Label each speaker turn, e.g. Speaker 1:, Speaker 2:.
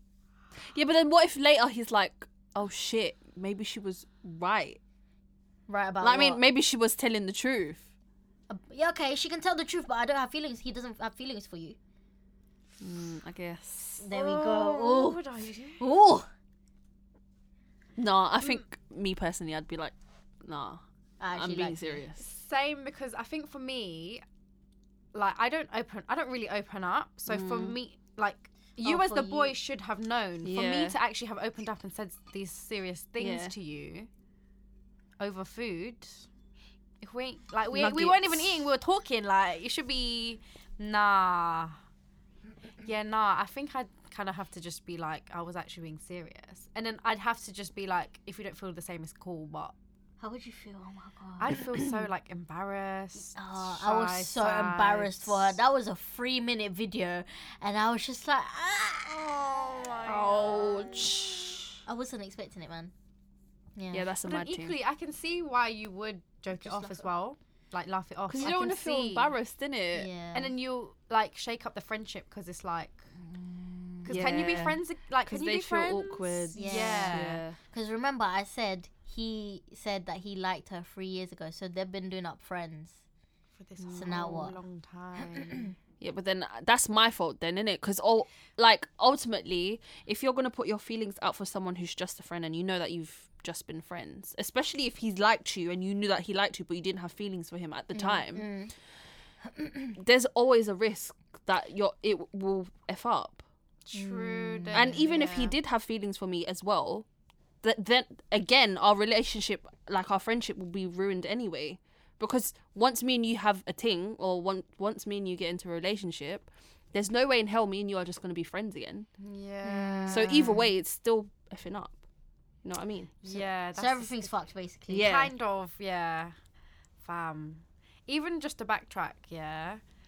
Speaker 1: Yeah, but then what if later he's like, oh shit, maybe she was right.
Speaker 2: Right about.
Speaker 1: Like, I
Speaker 2: what? Uh,
Speaker 1: mean, maybe she was telling the truth.
Speaker 2: yeah, okay. She can tell the truth, but I don't have feelings. He doesn't have feelings for you. Mm,
Speaker 1: I guess.
Speaker 2: There we
Speaker 3: Oh, What
Speaker 2: go.
Speaker 3: would I do?
Speaker 2: Ooh, ooh.
Speaker 1: No, I think me personally, I'd be like, nah,
Speaker 2: I actually
Speaker 1: I'm being
Speaker 2: like-
Speaker 1: serious.
Speaker 3: Same because I think for me, like I don't open, I don't really open up. So for me, like you
Speaker 2: Oh,
Speaker 3: as
Speaker 2: for
Speaker 3: the boy
Speaker 2: you.
Speaker 3: should have known. For
Speaker 1: Yeah.
Speaker 3: me to actually have opened up and said these serious things
Speaker 1: Yeah.
Speaker 3: to you over food, if we ain't- like we we weren't
Speaker 1: Nuggets.
Speaker 3: even eating, we were talking. Like it should be nah, yeah nah. I think I'd kind of have to just be like I was actually being serious, and then I'd have to just be like, if you don't feel the same, it's cool, but.
Speaker 2: How would you feel? Oh my god.
Speaker 3: I'd feel so like embarrassed.
Speaker 2: Oh, I
Speaker 3: shy,
Speaker 2: was so
Speaker 3: sad.
Speaker 2: embarrassed for her. That was a three minute video, and I was just like, ah.
Speaker 1: Ouch.
Speaker 2: I wasn't expecting it, man. Yeah.
Speaker 1: Yeah, that's a
Speaker 3: But then
Speaker 1: mad
Speaker 3: equally, I can see why you would joke it
Speaker 2: Just
Speaker 3: off
Speaker 2: laugh
Speaker 3: as
Speaker 2: it
Speaker 3: well, like laugh it off.
Speaker 1: Because you
Speaker 3: I
Speaker 1: don't
Speaker 3: can
Speaker 1: want to feel
Speaker 3: see.
Speaker 1: embarrassed, innit?
Speaker 2: Yeah.
Speaker 3: and then you like shake up the friendship because it's like, because can you be
Speaker 1: Yeah.
Speaker 3: friends? Like,
Speaker 1: Because
Speaker 3: can you
Speaker 1: they
Speaker 3: be
Speaker 1: feel
Speaker 3: friends?
Speaker 1: awkward.
Speaker 2: Yeah.
Speaker 3: yeah.
Speaker 2: Because remember, I said he said that he liked her three years ago, so they've been doing up friends.
Speaker 3: For this
Speaker 2: So now
Speaker 3: whole
Speaker 2: what?
Speaker 3: long time.
Speaker 1: Yeah, but then uh, that's my fault then, isn't it? Because all like ultimately, if you're gonna put your feelings out for someone who's just a friend and you know that you've just been friends, especially if he liked you and you knew that he liked you, but you didn't have feelings for him at the
Speaker 2: Mm,
Speaker 1: time, there's always a risk that your it w- will f up.
Speaker 3: True. then,
Speaker 1: And even if he
Speaker 3: yeah.
Speaker 1: did have feelings for me as well, that then again our relationship, like our friendship, will be ruined anyway. Because once me and you have a ting, or one, once me and you get into a relationship, there's no way in hell me and you are just going to be friends again.
Speaker 3: yeah,
Speaker 1: So either way, it's still effing up. You know what I mean?
Speaker 3: yeah, that's
Speaker 2: so everything's fucked, basically.
Speaker 1: Yeah.
Speaker 3: kind of yeah fam even just to backtrack yeah